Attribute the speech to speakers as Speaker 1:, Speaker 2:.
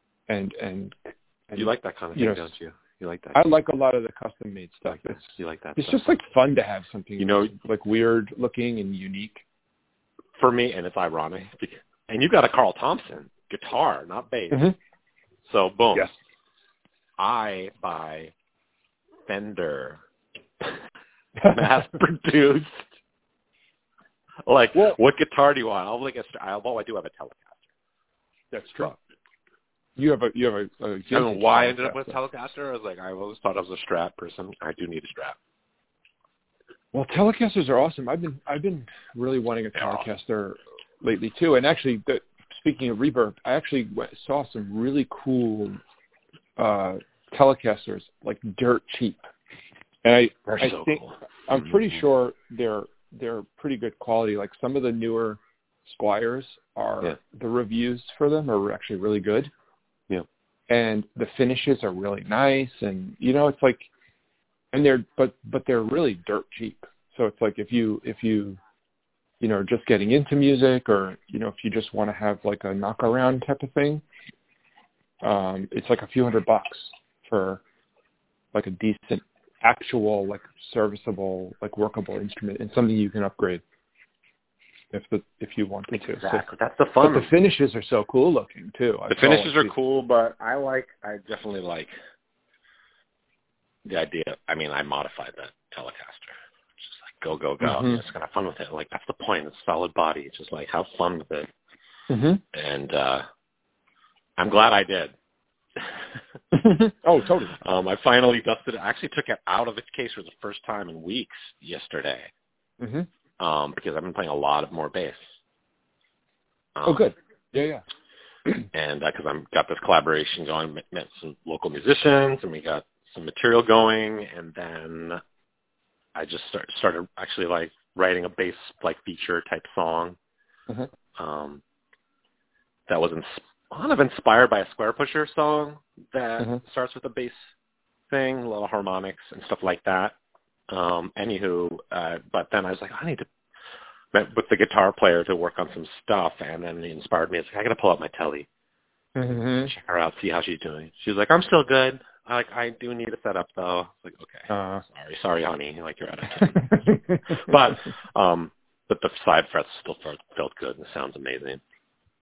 Speaker 1: and and, and
Speaker 2: you like that kind of
Speaker 1: you
Speaker 2: thing,
Speaker 1: know,
Speaker 2: don't you? You like that.
Speaker 1: I like a lot of the custom made
Speaker 2: you
Speaker 1: stuff.
Speaker 2: like that.
Speaker 1: It's
Speaker 2: You like that.
Speaker 1: it's
Speaker 2: stuff.
Speaker 1: just like fun to have something
Speaker 2: You know-
Speaker 1: like weird looking and unique.
Speaker 2: for me, and it's ironic. because- And you got a Carl Thompson guitar, not bass. So boom.
Speaker 1: Mm-hmm. Yes.
Speaker 2: I buy Fender mass produced. Like,
Speaker 1: Well-
Speaker 2: what guitar do you want? I'll look at. Although I do have a Telecaster.
Speaker 1: That's true. You have a you have a, a
Speaker 2: I don't know why I ended up with Telecaster. I was like, I always thought I was a Strat person. I do need a Strat.
Speaker 1: Well, Telecasters are awesome. I've been I've been really wanting a
Speaker 2: They're awesome.
Speaker 1: Telecaster lately too. And actually, the, speaking of reverb, I actually went, saw some really cool uh, Telecasters, like dirt cheap. And I
Speaker 2: They're
Speaker 1: I
Speaker 2: so
Speaker 1: think-
Speaker 2: cool.
Speaker 1: I'm pretty
Speaker 2: Mhm.
Speaker 1: sure they're they're pretty good quality. Like some of the newer Squires are
Speaker 2: Yeah.
Speaker 1: the reviews for them are actually really good.
Speaker 2: Yeah.
Speaker 1: And the finishes are really nice and you know it's like and they're but but they're really dirt cheap. So it's like if you if you you know are just getting into music or you know if you just want to have like a knockaround type of thing um it's like a few hundred bucks for like a decent actual like serviceable like workable instrument and something you can upgrade if the if you wanted to. So-
Speaker 2: Exactly. That's the
Speaker 1: but
Speaker 2: fun.
Speaker 1: the finishes are so cool looking too. I
Speaker 2: the
Speaker 1: saw
Speaker 2: finishes
Speaker 1: one
Speaker 2: are
Speaker 1: too.
Speaker 2: cool, but I like I definitely like the idea. I mean, I modified that Telecaster. It's just like go go go.
Speaker 1: Mhm.
Speaker 2: It's kind of fun with it. Like that's the point. It's solid body. It's just like have fun with it. And uh I'm glad I did.
Speaker 1: Mhm. oh, totally.
Speaker 2: um, I finally dusted it. I actually took it out of its case for the first time in weeks yesterday
Speaker 1: hmm
Speaker 2: um, because I've been playing a lot of more bass. Um,
Speaker 1: Oh, good. Yeah, yeah.
Speaker 2: and because I've got this collaboration going, met- met some local musicians, and we got some material going, and then I just start, started actually like writing a bass like feature type song
Speaker 1: Mhm.
Speaker 2: um, that was ins- kind of inspired by a Square Pusher song that
Speaker 1: Mhm.
Speaker 2: starts with a bass thing, a lot of harmonics and stuff like that. Um, anywho, uh, but then I was like, I need to met with the guitar player to work on some stuff, and then it inspired me. It's like I got to pull out my telly
Speaker 1: Mm-hmm.
Speaker 2: check her out, see how she's doing. She's like, I'm still good. I like, I do need a setup though. I was like, okay,
Speaker 1: Uh,
Speaker 2: sorry, sorry, honey. Like you're out of time. but um, but the side frets still felt, felt good and sounds amazing,